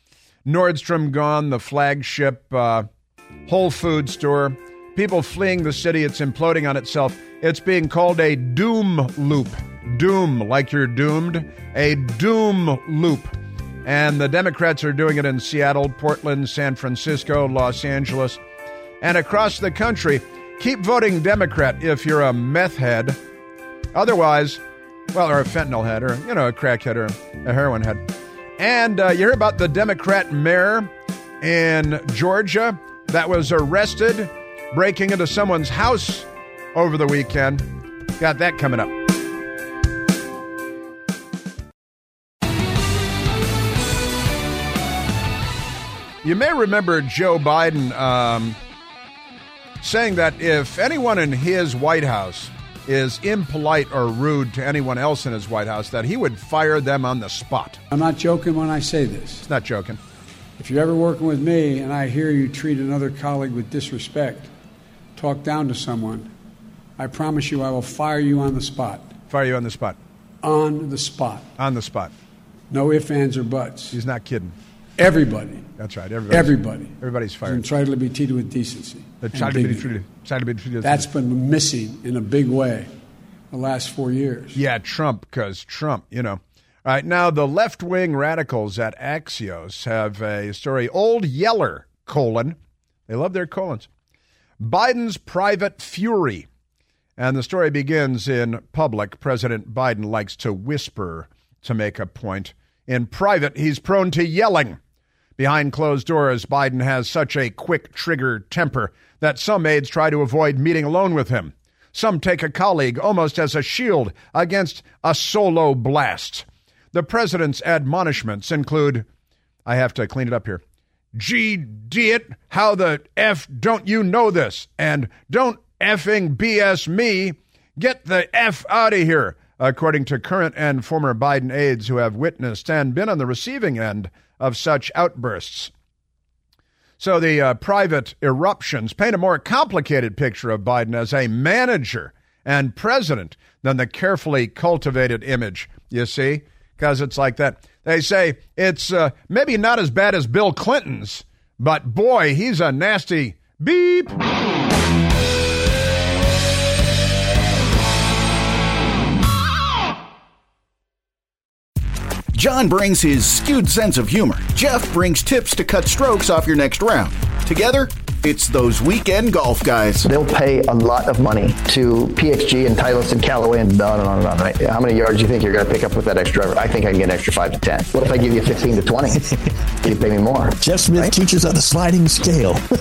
Nordstrom gone, the flagship uh, Whole Food store. People fleeing the city. It's imploding on itself. It's being called a doom loop. Doom, like you're doomed. A doom loop. And the Democrats are doing it in Seattle, Portland, San Francisco, Los Angeles, and across the country. Keep voting Democrat if you're a meth head. Otherwise, well, or a fentanyl head, or, you know, a crack head, or a heroin head. And uh, you hear about the Democrat mayor in Georgia that was arrested breaking into someone's house over the weekend. Got that coming up. You may remember Joe Biden um, saying that if anyone in his White House is impolite or rude to anyone else in his White House, that he would fire them on the spot. I'm not joking when I say this. It's not joking. If you're ever working with me and I hear you treat another colleague with disrespect, talk down to someone, I promise you I will fire you on the spot. Fire you on the spot. On the spot. On the spot. No ifs, ands, or buts. He's not kidding. Everybody. That's right. Everybody's, Everybody. Everybody's fired. And try to be treated with decency. The try to be treated. Try to be treated. That's been missing in a big way the last four years. Yeah, Trump, because Trump, you know. All right, now the left wing radicals at Axios have a story. Old Yeller, colon. They love their colons. Biden's private fury. And the story begins in public. President Biden likes to whisper to make a point. In private, he's prone to yelling. Behind closed doors, Biden has such a quick trigger temper that some aides try to avoid meeting alone with him. Some take a colleague almost as a shield against a solo blast. The president's admonishments include I have to clean it up here. Gee, it, how the F don't you know this? And don't effing BS me. Get the F out of here, according to current and former Biden aides who have witnessed and been on the receiving end of such outbursts. So the uh, private eruptions paint a more complicated picture of Biden as a manager and president than the carefully cultivated image, you see? Because it's like that. They say it's uh, maybe not as bad as Bill Clinton's, but boy, he's a nasty beep. John brings his skewed sense of humor. Jeff brings tips to cut strokes off your next round. Together, it's those weekend golf guys. They'll pay a lot of money to PXG and Titleist and Callaway and on and on and on, right? How many yards do you think you're going to pick up with that extra driver? I think I can get an extra 5 to 10. What if I give you 15 to 20? you pay me more. Jeff Smith teaches on the sliding scale.